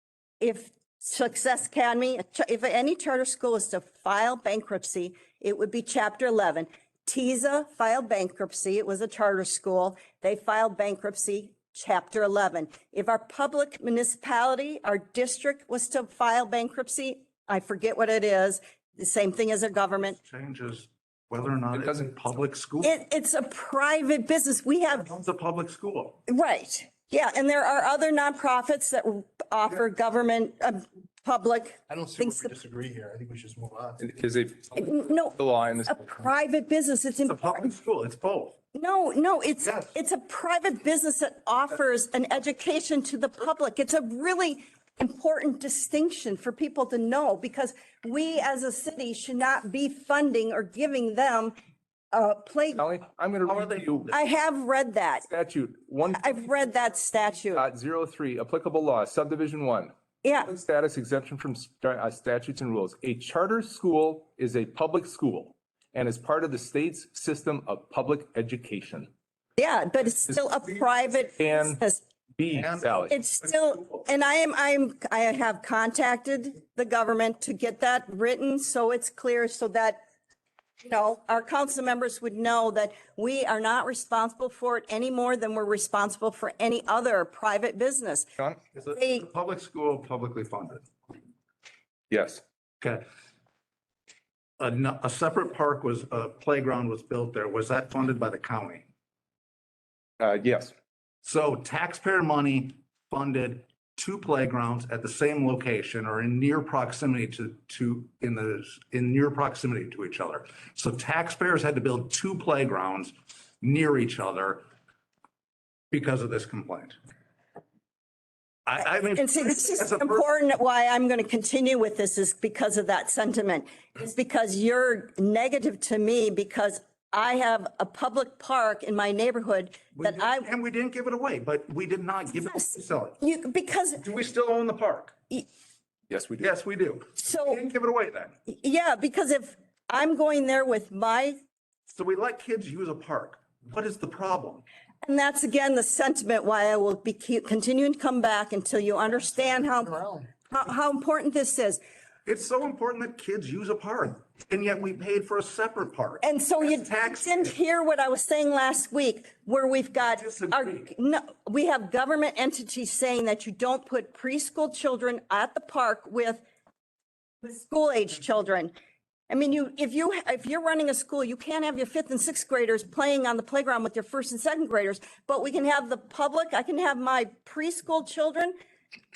if Success Academy, if any charter school is to file bankruptcy, it would be chapter eleven. TISA filed bankruptcy. It was a charter school. They filed bankruptcy, chapter eleven. If our public municipality, our district was to file bankruptcy, I forget what it is, the same thing as a government. changes whether or not It it's a doesn't- public school. It, it's a private business. We have It's a public school. Right. Yeah, and there are other nonprofits that offer government, uh, public, I don't see where Thinks we the- disagree here. I think we should just move on. It is a no, the law in this. a private business. It's, It's a in- public school. It's both. no, no, it's, Yes. it's a private business that offers an education to the public. It's a really important distinction for people to know because we as a city should not be funding or giving them a plate. Sally, I'm going How are to they- read you I have read that. statute one I've read that statute. dot zero three, applicable law, subdivision one. Yeah. Public Status exemption from sta- uh, statutes and rules. A charter school is a public school and is part of the state's system of public education. Yeah, but it's still a private And- business. B, Sally, It's still, and I am, I'm, I have contacted the government to get that written so it's clear so that, you know, our council members would know that we are not responsible for it any more than we're responsible for any other private business. John? It's a, They- it's a public school, publicly funded. Yes. Okay. A, n- a separate park was, a playground was built there. Was that funded by the county? Uh, yes. So taxpayer money funded two playgrounds at the same location or in near proximity to, to, in the, in near proximity to each other. So taxpayers had to build two playgrounds near each other because of this complaint. I, I mean. And see, this as is a per- important, why I'm going to continue with this is because of that sentiment. It's because you're negative to me because I have a public park in my neighborhood we that didn't- I, And we didn't give it away, but we did not give it, to sell it. you, because, Do we still own the park? Yes, we do. Yes, we do. so. We didn't give it away then. Yeah, because if I'm going there with my, So we let kids use a park. What is the problem? and that's again the sentiment why I will be, keep- continue and come back until you understand how, how, how important this is. It's so important that kids use a park, and yet we paid for a separate park. And so you Tax- didn't hear what I was saying last week, where we've got our, Disagree. no, we have government entities saying that you don't put preschool children at the park with school age children. I mean, you, if you, if you're running a school, you can't have your fifth and sixth graders playing on the playground with your first and second graders, but we can have the public, I can have my preschool children